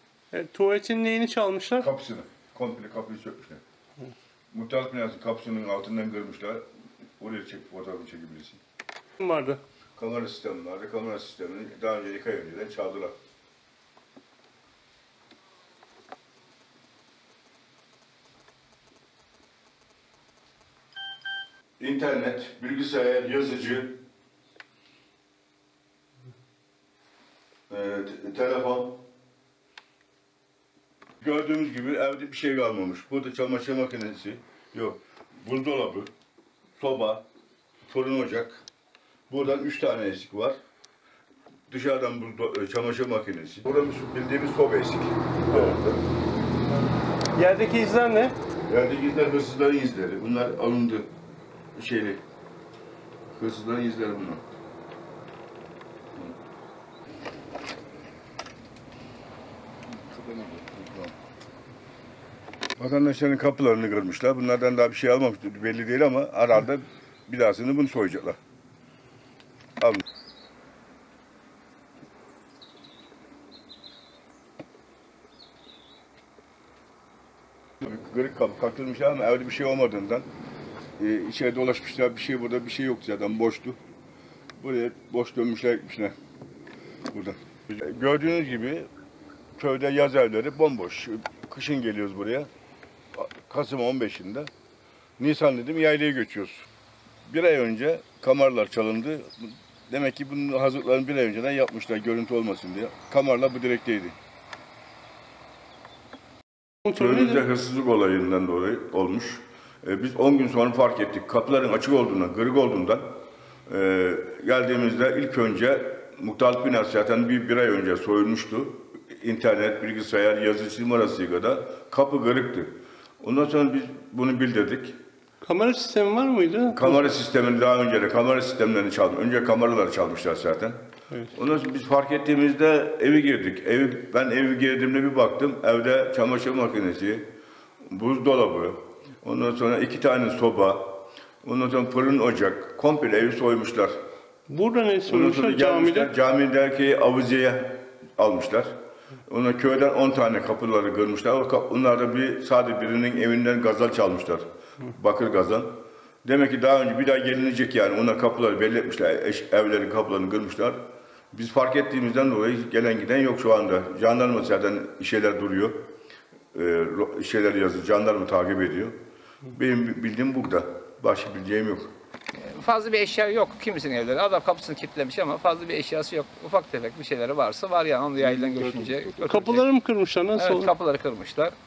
e, tuvaletin neyini çalmışlar? Kapısını. Komple kapıyı sökmüşler. Muhtarlık binasının kapısının altından kırmışlar. Oraya çek, fotoğrafını çekebilirsin. vardı. Kamera sistemi vardı. Kamera sistemini daha önce iki ay önceden çaldılar. İnternet, bilgisayar, yazıcı, e, te- telefon. Gördüğümüz gibi evde bir şey kalmamış. Burada çamaşır makinesi yok. Buzdolabı, soba, fırın ocak. Buradan üç tane eksik var. Dışarıdan buzdo- e, çamaşır makinesi. Burada bildiğimiz soba eksik. Evet. Yerdeki izler ne? Yerdeki izler hırsızların izleri. Bunlar alındı. Şeyli. Hırsızların izleri bunlar. Vatandaşların kapılarını kırmışlar. Bunlardan daha bir şey almamış belli değil ama herhalde bir dahasını bunu soyacaklar. Alın. Kırık kapı katılmışlar ama evde bir şey olmadığından e, içeri dolaşmışlar. Bir şey burada bir şey yok zaten boştu. Buraya boş dönmüşler gitmişler. Burada. Gördüğünüz gibi köyde yaz evleri bomboş. Kışın geliyoruz buraya. Kasım 15'inde. Nisan dedim yaylaya göçüyoruz. Bir ay önce kamarlar çalındı. Demek ki bunun hazırlıklarını bir ay önceden yapmışlar görüntü olmasın diye. Kamarlar bu direkteydi. Nedir? hırsızlık olayından dolayı olmuş. Ee, biz 10 gün sonra fark ettik. Kapıların açık olduğundan, kırık olduğundan e, geldiğimizde ilk önce muhtarlık binası zaten bir, bir ay önce soyulmuştu. İnternet, bilgisayar, yazıcı numarası kadar kapı kırıktı. Ondan sonra biz bunu bildirdik. Kamera sistemi var mıydı? Kamera sistemini daha önce de kamera sistemlerini çalmış. Önce kameraları çalmışlar zaten. Evet. Ondan sonra biz fark ettiğimizde evi girdik. Evi, ben evi girdiğimde bir baktım. Evde çamaşır makinesi, buzdolabı, ondan sonra iki tane soba, ondan sonra fırın ocak, komple evi soymuşlar. Burada ne gelmişler, Camide. camideki avizeyi almışlar. Ondan köyden 10 tane kapıları kırmışlar. O Onlar da bir sadece birinin evinden gazal çalmışlar. Bakır gazal. Demek ki daha önce bir daha gelinecek yani. Ona kapıları belli etmişler. Eş, evlerin kapılarını kırmışlar. Biz fark ettiğimizden dolayı gelen giden yok şu anda. Jandarma zaten şeyler duruyor. Ee, ro- şeyler yazıyor. Jandarma takip ediyor. Benim bildiğim burada. Başka bileceğim yok. Fazla bir eşya yok kimisinin evleri. Adam kapısını kilitlemiş ama fazla bir eşyası yok. Ufak tefek bir şeyleri varsa var yani onu yaylan göçünce. Kapıları mı kırmışlar? Nasıl Evet oldu? kapıları kırmışlar.